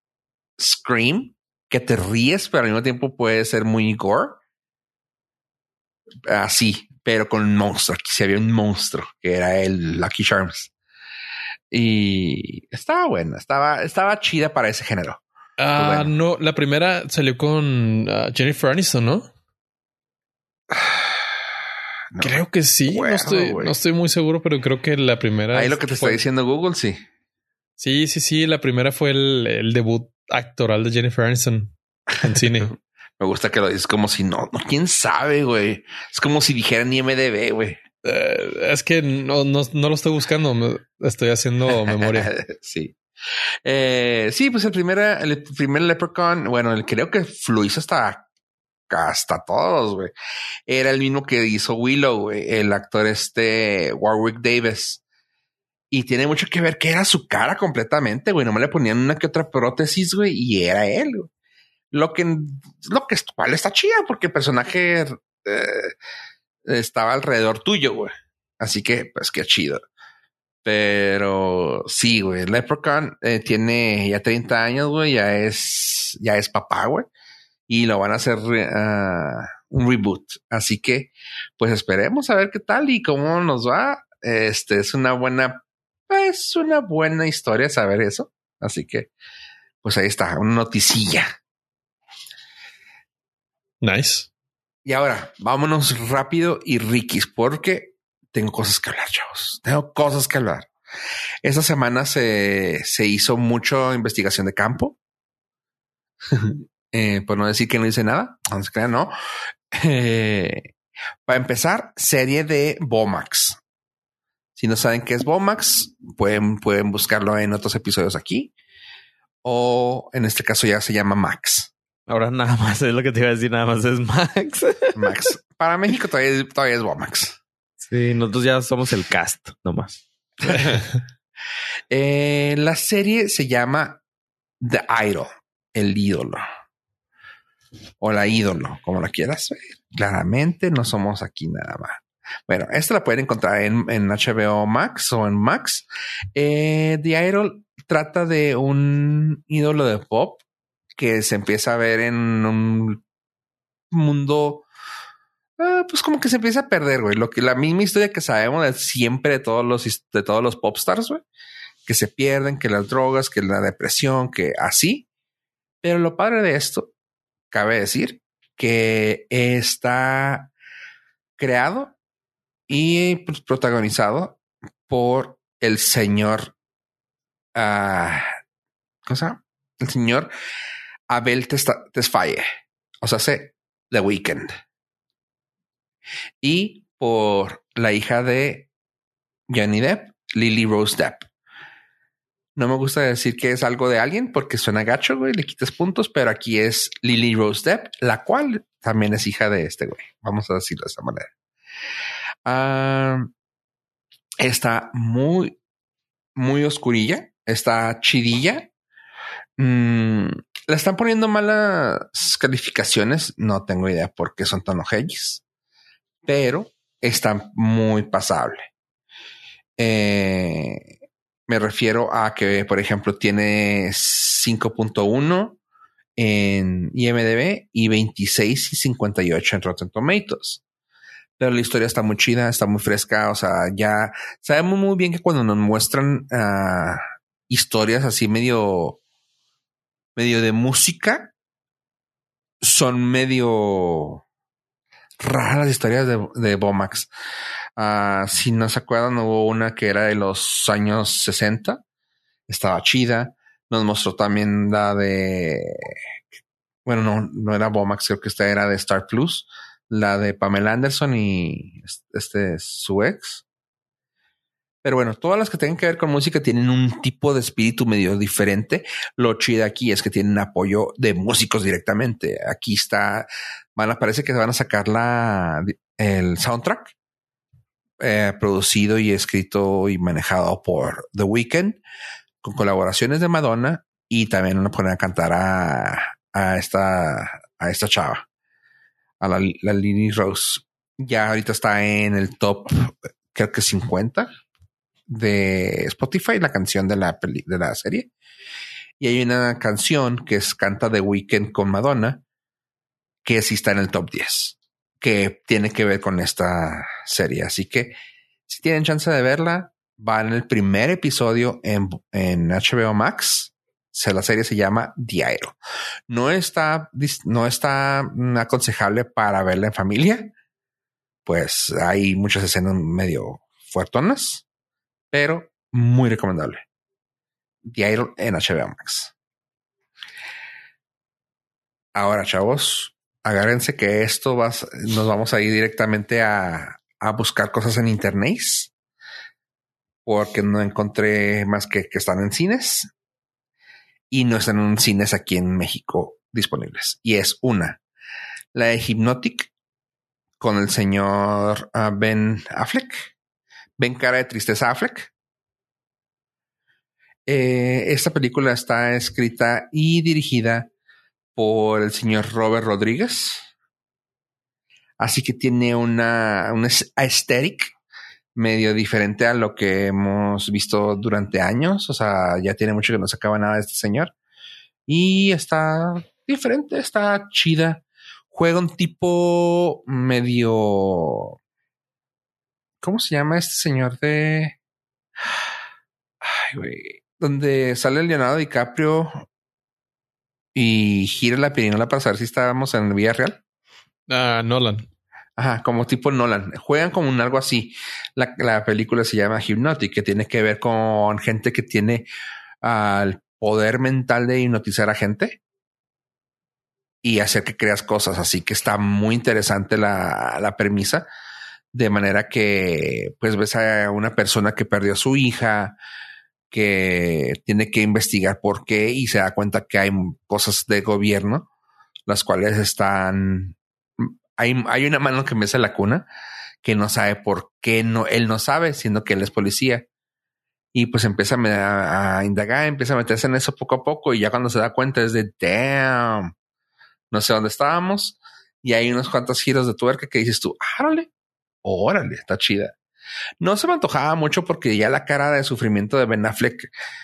Scream, que te ríes, pero al mismo tiempo puede ser muy gore. Así, pero con un monstruo. Aquí se había un monstruo que era el Lucky Charms. Y estaba buena, estaba, estaba chida para ese género. Ah, no, la primera salió con uh, Jennifer Aniston, ¿no? creo que sí. no, estoy, muy seguro, pero creo que la primera. Ahí lo que te está diciendo Google, sí. Sí, sí, sí. La primera fue el, debut actoral de Jennifer Aniston en cine. Me gusta que lo dices como si no, no, quién sabe, güey. Es como si dijeran IMDB, güey. Eh, es que no, no, no, lo estoy buscando. Estoy haciendo memoria. sí. Eh, sí, pues el primer, el primer Leprechaun, bueno, el creo que fluís hasta hasta todos, güey. Era el mismo que hizo Willow, güey, el actor este Warwick Davis. Y tiene mucho que ver que era su cara completamente, güey. No me le ponían una que otra prótesis, güey, y era él. Lo que, lo que cual está chida, porque el personaje eh, estaba alrededor tuyo, güey. Así que, pues qué chido. Pero sí, güey, Leprechaun eh, tiene ya 30 años, güey, ya es, ya es papá, güey y lo van a hacer uh, un reboot. Así que, pues esperemos a ver qué tal y cómo nos va. Este es una buena, es una buena historia saber eso. Así que, pues ahí está, una noticilla. Nice. Y ahora, vámonos rápido y riquis, porque tengo cosas que hablar, chavos. Tengo cosas que hablar. Esta semana se, se hizo mucha investigación de campo. eh, por no decir que no dice nada, no se no. Eh, para empezar, serie de Bomax. Si no saben qué es Bomax, pueden, pueden buscarlo en otros episodios aquí. O en este caso ya se llama Max. Ahora nada más es lo que te iba a decir, nada más es Max. Max. Para México todavía, todavía es Bomax. Sí, nosotros ya somos el cast, nomás. eh, la serie se llama The Idol, el ídolo o la ídolo, como la quieras ver. Claramente no somos aquí nada más. Bueno, esta la pueden encontrar en, HBO Max o en Max. Eh, The Idol trata de un ídolo de pop que se empieza a ver en un mundo eh, pues como que se empieza a perder, güey. Lo que la misma historia que sabemos de siempre de todos los de todos los popstars, güey, que se pierden, que las drogas, que la depresión, que así. Pero lo padre de esto, cabe decir que está creado y pues, protagonizado por el señor, uh, ¿cómo El señor Abel Tesfaye, o sea, sé The Weeknd. Y por la hija de Johnny Depp, Lily Rose Depp. No me gusta decir que es algo de alguien porque suena gacho, güey, le quitas puntos, pero aquí es Lily Rose Depp, la cual también es hija de este güey. Vamos a decirlo de esta manera. Ah, está muy, muy oscurilla, está chidilla. Mm, le están poniendo malas calificaciones. No tengo idea por qué son tan ojillas, pero está muy pasable. Eh, me refiero a que, por ejemplo, tiene 5.1 en IMDB y 26 y 58 en Rotten Tomatoes. Pero la historia está muy chida, está muy fresca. O sea, ya sabemos muy bien que cuando nos muestran uh, historias así medio, medio de música, son medio raras las historias de, de Bomax. Uh, si no se acuerdan, hubo una que era de los años 60. Estaba chida. Nos mostró también la de. Bueno, no, no era Bomax, creo que esta era de Star Plus. La de Pamela Anderson y este su ex. Pero bueno, todas las que tengan que ver con música tienen un tipo de espíritu medio diferente. Lo chido aquí es que tienen apoyo de músicos directamente. Aquí está, van parece que van a sacar la, el soundtrack eh, producido y escrito y manejado por The Weeknd, con colaboraciones de Madonna y también van a poner a cantar a, esta, a esta chava, a la, Lily Rose. Ya ahorita está en el top, creo que 50 de Spotify, la canción de la, de la serie. Y hay una canción que es Canta The Weeknd con Madonna, que sí está en el top 10 que tiene que ver con esta serie. Así que si tienen chance de verla, van en el primer episodio en, en HBO Max. la serie se llama Diario. No está, no está aconsejable para verla en familia, pues hay muchas escenas medio fuertonas, pero muy recomendable. Diario en HBO Max. Ahora, chavos, agárrense que esto vas, nos vamos a ir directamente a, a buscar cosas en internet porque no encontré más que que están en cines y no están en cines aquí en México disponibles. Y es una, la de Hypnotic con el señor ah, Ben Affleck. Ben cara de tristeza Affleck. Eh, esta película está escrita y dirigida por el señor Robert Rodríguez. Así que tiene una, una aesthetic medio diferente a lo que hemos visto durante años. O sea, ya tiene mucho que no se acaba nada de este señor. Y está diferente, está chida. Juega un tipo medio. ¿Cómo se llama este señor de. Ay, güey. Donde sale Leonardo DiCaprio y gira la pirinola para saber si estábamos en vía real. Ah, Nolan. Ajá, como tipo Nolan. Juegan como un algo así. La, película se llama Hypnotic, que tiene que ver con gente que tiene el poder mental de hipnotizar a gente y hacer que creas cosas. Así que está muy interesante la, la premisa. De manera que pues ves a una persona que perdió a su hija, que tiene que investigar por qué y se da cuenta que hay cosas de gobierno las cuales están hay, hay una mano que me hace la cuna que no sabe por qué no él no sabe siendo que él es policía. Y pues empieza a, a, indagar empieza a meterse en eso poco a poco y ya cuando se da cuenta es de damn no sé dónde estábamos y hay unos cuantos giros de tuerca que dices tú órale órale está chida no se me antojaba mucho porque ya la cara de sufrimiento de Ben Affleck